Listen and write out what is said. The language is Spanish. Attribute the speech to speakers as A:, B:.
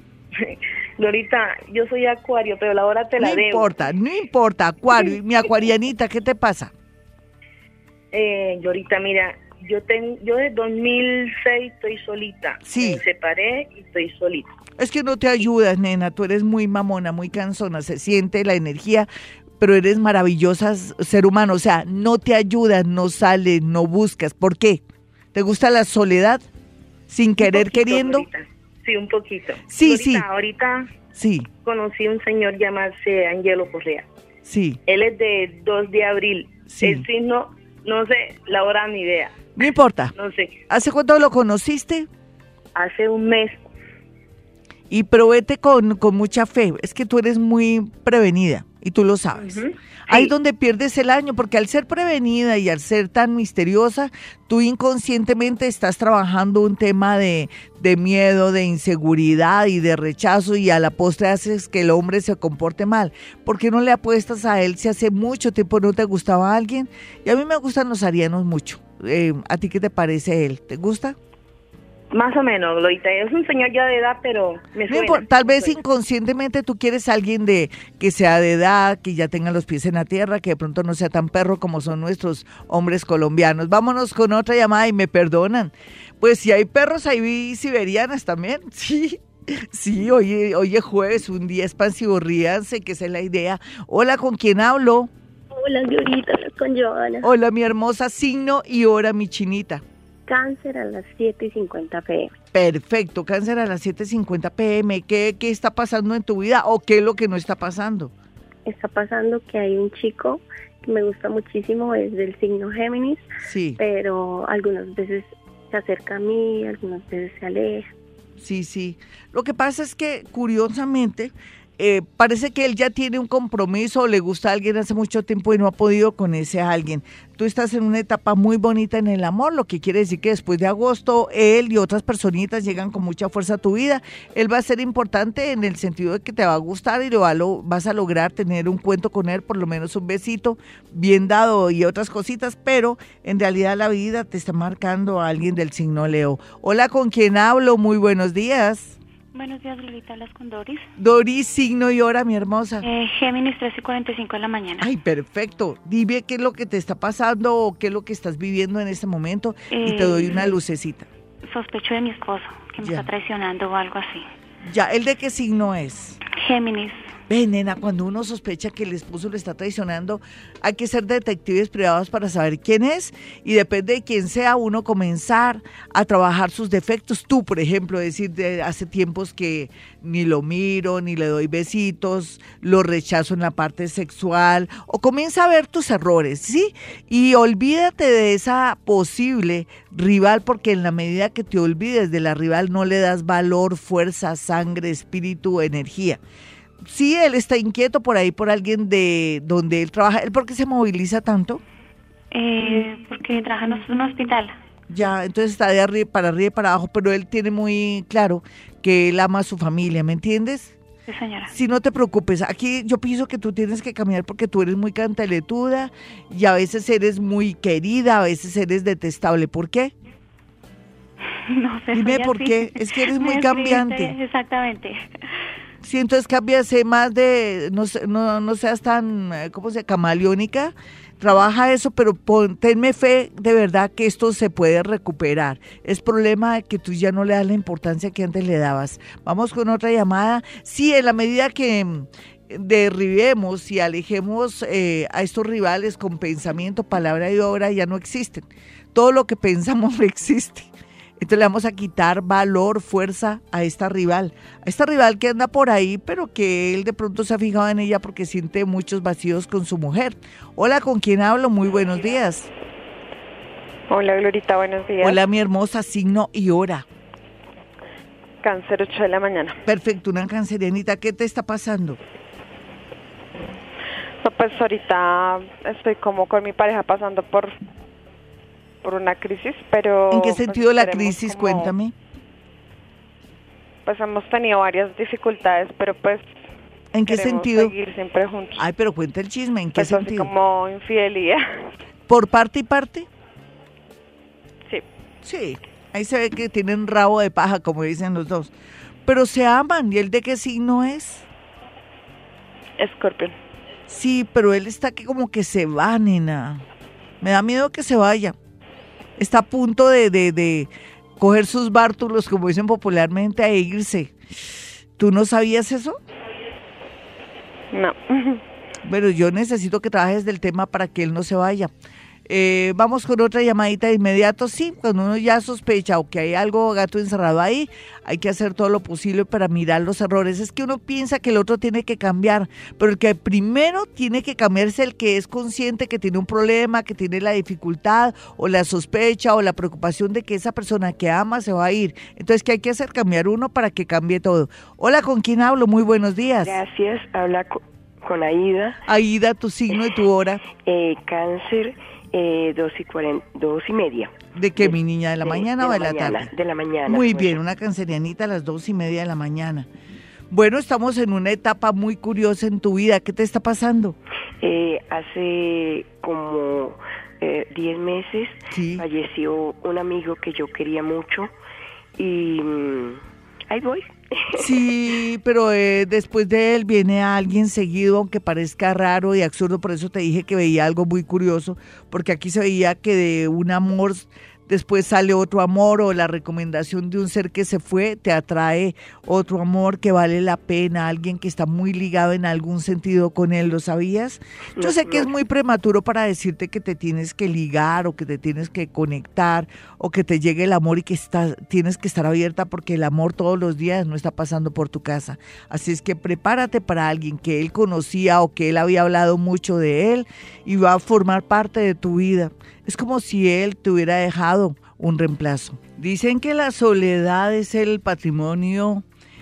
A: Glorita, yo soy acuario, pero la hora te la
B: no
A: debo.
B: importa, no importa, acuario. Mi acuarianita, ¿qué te pasa?
A: Eh, Glorita, mira, yo ten, yo desde 2006 estoy solita.
B: Sí.
A: Me separé y estoy solita.
B: Es que no te ayudas, nena, tú eres muy mamona, muy cansona, se siente la energía, pero eres maravillosa ser humano. O sea, no te ayudas, no sales, no buscas. ¿Por qué? ¿Te gusta la soledad? Sin querer, queriendo.
A: Sí, un poquito.
B: Sí, sí.
A: Ahorita
B: sí.
A: conocí un señor llamado Angelo Correa.
B: Sí.
A: Él es de 2 de abril. Sí. El signo, no sé la hora ni idea.
B: No importa.
A: No sé.
B: ¿Hace cuánto lo conociste?
A: Hace un mes.
B: Y probete con, con mucha fe. Es que tú eres muy prevenida y tú lo sabes. Ahí es donde pierdes el año, porque al ser prevenida y al ser tan misteriosa, tú inconscientemente estás trabajando un tema de, de miedo, de inseguridad y de rechazo y a la postre haces que el hombre se comporte mal. ¿Por qué no le apuestas a él si hace mucho tiempo no te gustaba alguien? Y a mí me gustan los arianos mucho. Eh, ¿A ti qué te parece él? ¿Te gusta?
A: Más o menos, Lolita. Es un señor ya de edad, pero me suena,
B: Tal vez inconscientemente tú quieres a alguien de que sea de edad, que ya tenga los pies en la tierra, que de pronto no sea tan perro como son nuestros hombres colombianos. Vámonos con otra llamada y me perdonan. Pues si hay perros, hay siberianas también. Sí. Sí, hoy, hoy es jueves, un día expansivo, ríanse, que esa es la idea. Hola, ¿con quién hablo?
C: Hola, Glorita, con Joana.
B: Hola, mi hermosa signo y hora, mi chinita.
C: Cáncer a las 7.50 pm.
B: Perfecto, cáncer a las 7.50 pm. ¿Qué, ¿Qué está pasando en tu vida o qué es lo que no está pasando?
C: Está pasando que hay un chico que me gusta muchísimo, es del signo Géminis,
B: sí.
C: pero algunas veces se acerca a mí, algunas veces se aleja.
B: Sí, sí. Lo que pasa es que, curiosamente, eh, parece que él ya tiene un compromiso o le gusta a alguien hace mucho tiempo y no ha podido con ese alguien. Tú estás en una etapa muy bonita en el amor, lo que quiere decir que después de agosto él y otras personitas llegan con mucha fuerza a tu vida. Él va a ser importante en el sentido de que te va a gustar y lo, vas a lograr tener un cuento con él, por lo menos un besito bien dado y otras cositas, pero en realidad la vida te está marcando a alguien del signo Leo. Hola, ¿con quién hablo? Muy buenos días.
D: Buenos días, Lolita. Hablas con Doris.
B: Doris, signo y hora, mi hermosa.
D: Eh, Géminis, 3 y 45 de la mañana.
B: Ay, perfecto. Dime qué es lo que te está pasando o qué es lo que estás viviendo en este momento y te doy una eh, lucecita.
D: Sospecho de mi esposo, que me está traicionando o algo así.
B: Ya, ¿el de qué signo es?
D: Géminis.
B: Ven, nena, cuando uno sospecha que el esposo le está traicionando, hay que ser detectives privados para saber quién es y depende de quién sea uno comenzar a trabajar sus defectos. Tú, por ejemplo, decir de hace tiempos que ni lo miro, ni le doy besitos, lo rechazo en la parte sexual o comienza a ver tus errores, ¿sí? Y olvídate de esa posible rival porque en la medida que te olvides de la rival no le das valor, fuerza, sangre, espíritu, energía sí, él está inquieto por ahí por alguien de donde él trabaja. ¿Él por qué se moviliza tanto?
D: Eh, porque trabaja en un hospital.
B: Ya, entonces está de arriba para arriba y para abajo, pero él tiene muy claro que él ama a su familia, ¿me entiendes?
D: Sí, señora.
B: Si no te preocupes, aquí yo pienso que tú tienes que caminar porque tú eres muy cantaletuda y a veces eres muy querida, a veces eres detestable. ¿Por qué?
D: No sé.
B: Dime por qué. Es que eres muy cambiante.
D: Exactamente.
B: Sí, entonces cámbiase más de, no, no, no seas tan, eh, ¿cómo se? Camaleónica. Trabaja eso, pero tenme fe de verdad que esto se puede recuperar. Es problema que tú ya no le das la importancia que antes le dabas. Vamos con otra llamada. Sí, en la medida que mm, derribemos y alejemos eh, a estos rivales con pensamiento, palabra y obra, ya no existen. Todo lo que pensamos no existe. Entonces le vamos a quitar valor, fuerza a esta rival, a esta rival que anda por ahí, pero que él de pronto se ha fijado en ella porque siente muchos vacíos con su mujer. Hola, ¿con quién hablo? Muy buenos días.
E: Hola, Glorita, buenos días.
B: Hola, mi hermosa, signo y hora.
E: Cáncer 8 de la mañana.
B: Perfecto, una cancerianita, ¿qué te está pasando?
E: No, pues ahorita estoy como con mi pareja pasando por por una crisis, pero...
B: ¿En qué pues, sentido la crisis? Cuéntame.
E: Pues hemos tenido varias dificultades, pero pues...
B: ¿En qué sentido?
E: seguir siempre juntos.
B: Ay, pero cuenta el chisme, ¿en qué
E: pues
B: sentido?
E: Así como infidelidad.
B: ¿Por parte y parte?
E: Sí.
B: Sí, ahí se ve que tienen rabo de paja, como dicen los dos. Pero se aman, ¿y él de qué signo es?
E: Escorpión.
B: Sí, pero él está que como que se va, nena. Me da miedo que se vaya está a punto de, de, coger sus bártulos, como dicen popularmente, e irse. ¿Tú no sabías eso?
E: No.
B: Bueno, yo necesito que trabajes del tema para que él no se vaya. Eh, vamos con otra llamadita de inmediato. Sí, cuando uno ya sospecha o que hay algo gato encerrado ahí, hay que hacer todo lo posible para mirar los errores. Es que uno piensa que el otro tiene que cambiar, pero el que primero tiene que cambiarse el que es consciente que tiene un problema, que tiene la dificultad o la sospecha o la preocupación de que esa persona que ama se va a ir. Entonces, ¿qué hay que hacer? Cambiar uno para que cambie todo. Hola, ¿con quién hablo? Muy buenos días.
F: Gracias. Habla con Aida.
B: Aida, tu signo y tu hora.
F: Eh, cáncer eh, dos, y dos y media.
B: ¿De qué, mi niña? ¿De la mañana o de la, tarde?
F: De la mañana.
B: Muy bien, una cancerianita a las dos y media de la mañana. Bueno, estamos en una etapa muy curiosa en tu vida. ¿Qué te está pasando?
F: Eh, hace como eh, diez meses falleció un amigo que yo quería mucho y mm, ahí voy,
B: Sí, pero eh, después de él viene alguien seguido, aunque parezca raro y absurdo, por eso te dije que veía algo muy curioso, porque aquí se veía que de un amor después sale otro amor o la recomendación de un ser que se fue, te atrae otro amor que vale la pena, alguien que está muy ligado en algún sentido con él, ¿lo sabías? Yo sé que es muy prematuro para decirte que te tienes que ligar o que te tienes que conectar o que te llegue el amor y que estás, tienes que estar abierta porque el amor todos los días no está pasando por tu casa. Así es que prepárate para alguien que él conocía o que él había hablado mucho de él y va a formar parte de tu vida. Es como si él te hubiera dejado un reemplazo. Dicen que la soledad es el patrimonio